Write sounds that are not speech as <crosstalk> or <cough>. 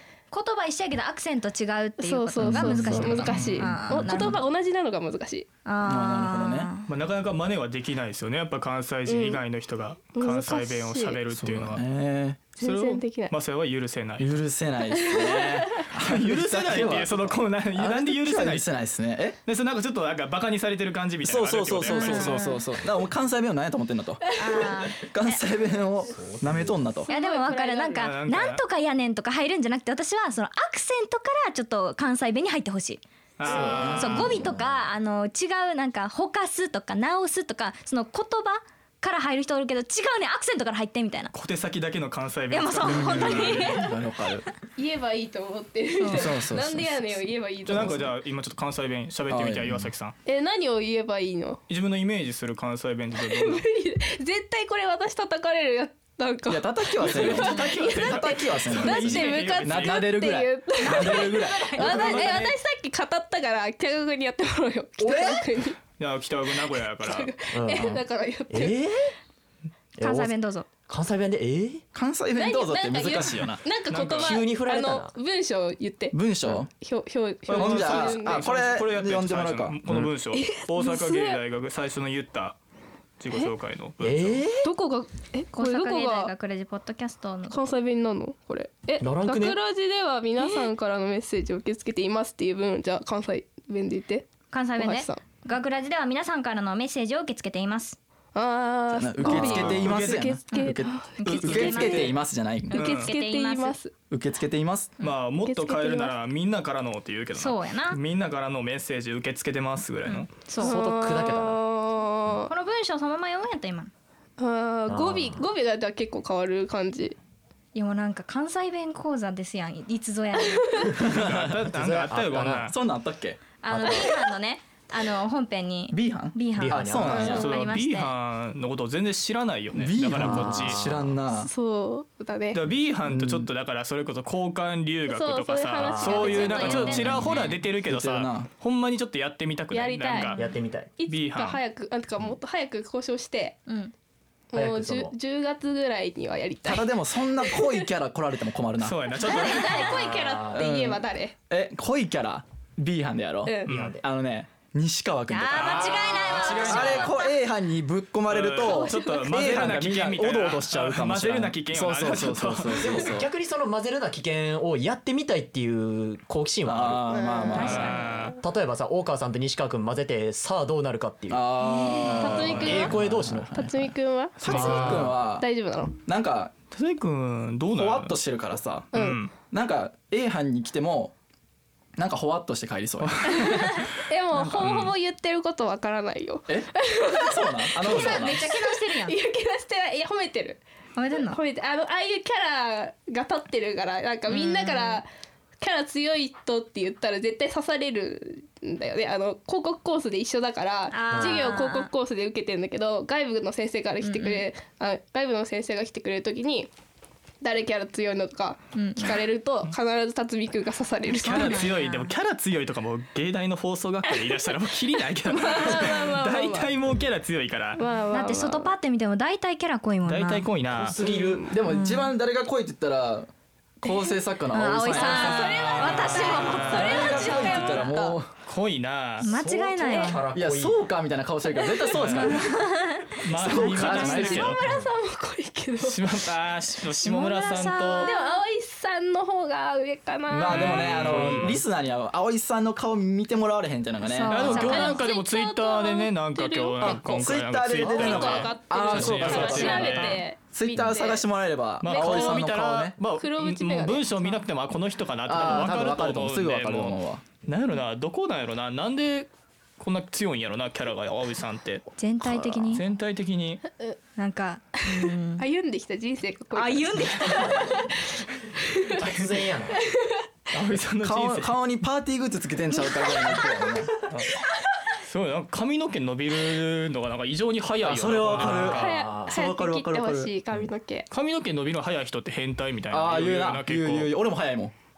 言葉一緒やけどアクセント違うっていうそうこそうとがそう難しいってこと難しいお言あーなるほど葉同じなのが難しいあまあなるーほどねまあ、なかなか真似はできないですよねやっぱ関西人以外の人がうん関西弁をしゃべるっていうのは、ねそれ全を然できないまあそれは許 <laughs> せない許せないですね許せないっていうそのこうなあのなんで許せない許せないですねえでそれなんかちょっとなんかバカにされてる感じみたいなそのうがあるそうってこそうとそうそうそうそうそうだからもう関西弁を何やと思ってんだ <laughs> とあ <laughs> 関西弁をなめとんなとーいやでもわかるなんあなか「んかなんとかやねん」とか入るんじゃなくて私はそのアクセントからちょっと関西弁に入ってほしいあそう語尾とかあの違うなんか「ほかす」とか「直す」とかその言葉から入る人おるけど違うねアクセントから入ってみたいな。小手先だけの関西いや弁もうそう本当にわかる言えばいいと思ってるみたいなそうそうそうそうなんでやねんを言えばいいじとゃあ思っなんてかるじゃあ今ちょっと関西弁喋ってみはてい岩崎さんえ何を言えばいいの <laughs> 自分のイメージする関西弁ってどんな絶対これ私叩かれるやつなんかいや叩きは <laughs> せんよ叩きはせん <laughs> 叩きはせんよだってムカつくなって撫でるぐらい言って撫でるぐらい私え私さっき語ったから北川君にやってもらおうよ北川君にじゃあ北国名古屋やからうんえだからやってえー、関西え弁おどうぞ。関西弁でえー、関西弁どうぞって難しいよななんか言葉急に振られたなあの文章言って文章ひょひょひょほんじゃあ自分であこれこれやって呼んでもらうか最初のこの文章大阪芸大学最初の言った自己紹介のえ文章ー、どこがえ大これど阪こ芸大が学レジポッドキャストの関西弁なのこれえならんく学ねラジでは皆さんからのメッセージを受け付けていますっていう分じゃあ関西弁で言って関西弁大で橋さん学ラジでは皆さんからのメッセージを受け付けています。あなあ受け付けていますやな受け付け受け受け付けていますじゃない受け付けています受け付けていますまあもっと変えるならみんなからのって言うけどそうやなみんなからのメッセージ受け付けてますぐらいのそう。相当砕けたなあこの文章そのまま読むんやった今の。ーあー語あー尾語尾がじゃあ結構変わる感じいやもうなんか関西弁講座ですやんいつぞやねんなんかあったなんかあったよこんな <laughs> そんなんあったっけあの B 班のねあの本編に B 班 B 班 B 班あにそうなんやそうありまし B て班のことを全然知らないよねだからこっち知らんなそうだねだから B 班とちょっとだからそれこそ交換留学とかさそうそうそういいう話が出てるうなんかちょっとちらほら出てるけど出てるさなほんまにちょっとやってみたくないやりたいなんやかってみたいい B つか班早くなんかもっと早く交渉してうんもう早くその 10, 10月ぐらいにはやりたたいだでもそんな濃いキャラ来られても困るな <laughs> そうやなちょっと誰誰濃いキャラって言えば誰え濃いキャラ B 班でやろうんいいなんであのね西川くんとかあー間違いないわあれこ A 班にぶっ込まれるとうんちょっと混ぜるな危険みた A 班がみんいなおどおどしちゃうかもしれない混ぜるな危険よなそうそうそうそうそう <laughs> そう逆にその混ぜるな危険をやってみたいっていう好奇心はああーまあまあ確かる例えばさ大川さんと西川君混ぜてさあどうなるかっていうあ辰巳くんええは声同士の辰巳くんはー辰巳くんは大丈夫なのなんか辰巳君どうなほのわっとしてるからさううんんなんか A 班に来てもなんかほわっとして帰り <laughs> そうやでもほぼほぼ言ってることわからないよえそうなんあのそ <laughs> うなんめっちゃけなしてるやん言う気がしてないいや褒めてる褒めてんの褒めてあのああいうキャラが立ってるからなんかみんなからキャラ強い人って言ったら絶対刺されるんだよねあの広告コースで一緒だからー授業を広告コースで受けてんだけど外部の先生から来てくれ、あ外部の先生が来てくれる時に誰キャラ強いのとか聞かれると必ず辰巳くんが刺されるキャラ強いでもキャラ強いとかもう芸大の放送学科でいらっ <laughs> しゃらもうキリないけど大体もうキャラ強いからまあまあまあだって外パって見ても大体キャラ濃いもんな大体濃いなすぎるでも一番誰が濃いって言ったら構成作家のあ青葵井さんさんそれは私も誰が濃いって言ったらも濃いな間違いないわういやそうかみたいな顔してるけど絶対そうですからねまあそうか言い方ないけど下村さんも濃いけどでも島あーし下村さん下村さんとで葵さんの方が上かなまあでもねあのリスナーには葵さんの顔見てもらわれへんっていうのがねそうあでも今日なんかでもツツイイッッターターでねなんか今日なんか今ツイッ回なんタかーで出てる結の構上がかってるああそうかそうか写そう真か上げねてツイッター探してもらえればまあ葵顔さをん見のた顔らねまあ黒縁眼鏡もう文章見なくてもあこの人かなってああ多分分分かかるるとと思うん思うですぐ分かると思うもわうなんやろなどこなんやろななんでこんな強いんやろなキャラが葵さんって全体的に全体的になんか歩んできた人生が濃いんで突然やな葵さんの人顔生顔にパーティーグッズつけてんちゃうかぐらいの勢いやねすごいなんか髪の毛伸びるのがなんか異常に早いよな <laughs> あそれはわかるなん早あーく早わかくるわ切っかるてわかほるしい髪の毛髪の毛伸びるの早い人って変態みたいなああ余言う裕な言結う言う言う構俺も早いもん